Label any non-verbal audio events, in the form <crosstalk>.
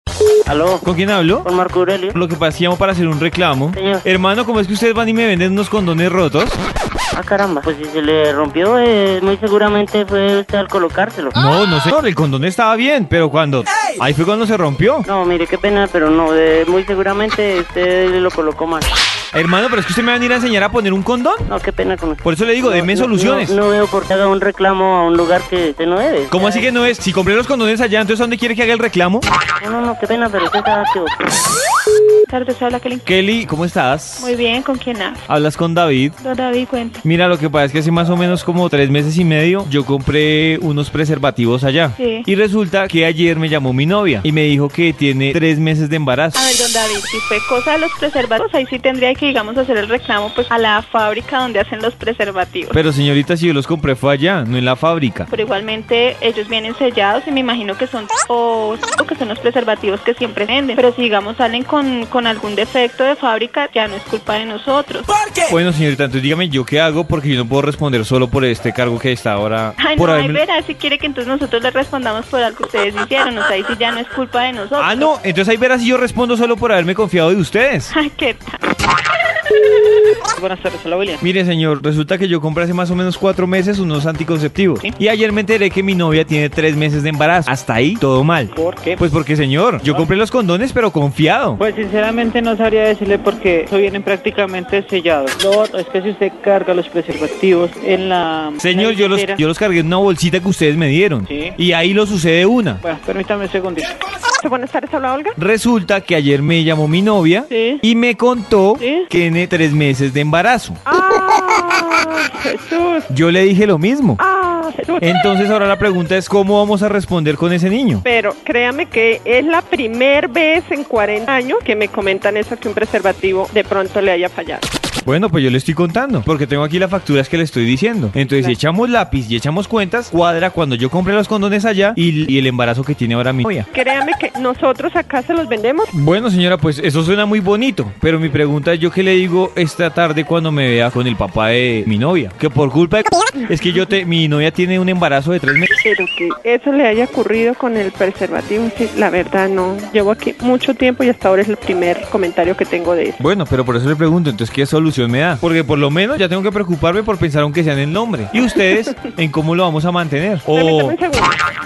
¿Aló? ¿Con quién hablo? ¿Con Marco Aurelio? Por lo que pasamos para hacer un reclamo. Señor. Hermano, ¿cómo es que ustedes van y me venden unos condones rotos? Ah, caramba. Pues si se le rompió, eh, muy seguramente fue usted al colocárselo. No, no señor, el condón estaba bien, pero cuando... Ahí fue cuando se rompió. No, mire, qué pena, pero no, eh, muy seguramente usted lo colocó mal. Hermano, pero es que usted me van a ir a enseñar a poner un condón. No, qué pena con usted. Por eso le digo, No, denme no, soluciones. No, no veo por qué haga un reclamo a un lugar que usted no debe. ¿Cómo Ya, así que no es? Si compré los condones allá, entonces ¿a ¿dónde quiere que haga el reclamo? No, no, no, qué pena, pero usted estaba equivocado. tardes, habla Kelly. Kelly, ¿cómo estás? Muy bien, ¿con quién hablas? Hablas con David. Don David, cuenta. Mira, lo que pasa es que hace más o menos como tres meses y medio yo compré unos preservativos allá. Sí. Y resulta que ayer me llamó mi novia y me dijo que tiene tres meses de embarazo. A ver, don David, si fue cosa de los preservativos, ahí sí tendría que, digamos, hacer el reclamo pues a la fábrica donde hacen los preservativos. Pero señorita, si yo los compré fue allá, no en la fábrica. Pero igualmente ellos vienen sellados y me imagino que son o, o que son los preservativos que siempre venden. Pero si, digamos, salen con, con algún defecto de fábrica, ya no es culpa de nosotros. Bueno, señorita, entonces dígame yo qué hago porque yo no puedo responder solo por este cargo que está ahora. Ay, por no, ahí haberme- verá si quiere que entonces nosotros le respondamos por algo que ustedes hicieron. O sea, ahí sí ya no es culpa de nosotros. Ah, no, entonces ahí verás si yo respondo solo por haberme confiado de ustedes. <laughs> Ay, qué tal. Buenas tardes, hola, William. Mire, señor, resulta que yo compré hace más o menos cuatro meses unos anticonceptivos. Y ayer me enteré que mi novia tiene tres meses de embarazo. Hasta ahí, todo mal. ¿Por qué? Pues porque, señor, yo compré los condones, pero confiado. Pues sinceramente no sabría decirle porque eso vienen prácticamente sellados. Lo otro es que si usted carga los preservativos en la... Señor, yo los, billetera- yo los cargué en una bolsita que ustedes me dieron. Sí. Y ahí lo sucede una. Bueno, permítame un segundito. Buenas tardes, habla Olga. Resulta que ayer me llamó mi novia Sí. y me contó Sí. que tiene tres meses de embarazo. ¡Ah! Jesús, Yo le dije lo mismo. ¡Ah! Jesús. Entonces ahora la pregunta es cómo vamos a responder con ese niño. Pero créame que es la primera vez en 40 años que me comentan eso que un preservativo de pronto le haya fallado. Bueno, pues yo le estoy contando, porque tengo aquí las facturas que le estoy diciendo. Entonces si echamos lápiz y echamos cuentas, cuadra cuando yo compré los condones allá y, y el embarazo que tiene ahora mi novia. Créame que nosotros acá se los vendemos. Bueno señora, pues eso suena muy bonito, pero mi pregunta es yo qué le digo esta tarde cuando me vea con el papá de mi novia, que por culpa de... Es que yo te... Mi novia tiene un embarazo de tres meses. Pero que eso le haya ocurrido con el preservativo, sí, la verdad no. Llevo aquí mucho tiempo y hasta ahora es el primer comentario que tengo de eso. Bueno, pero por eso le pregunto, entonces, ¿qué solución me da? Porque por lo menos ya tengo que preocuparme por pensar aunque sea en el nombre. ¿Y <laughs> ustedes en cómo lo vamos a mantener? Permítame O, un segundo.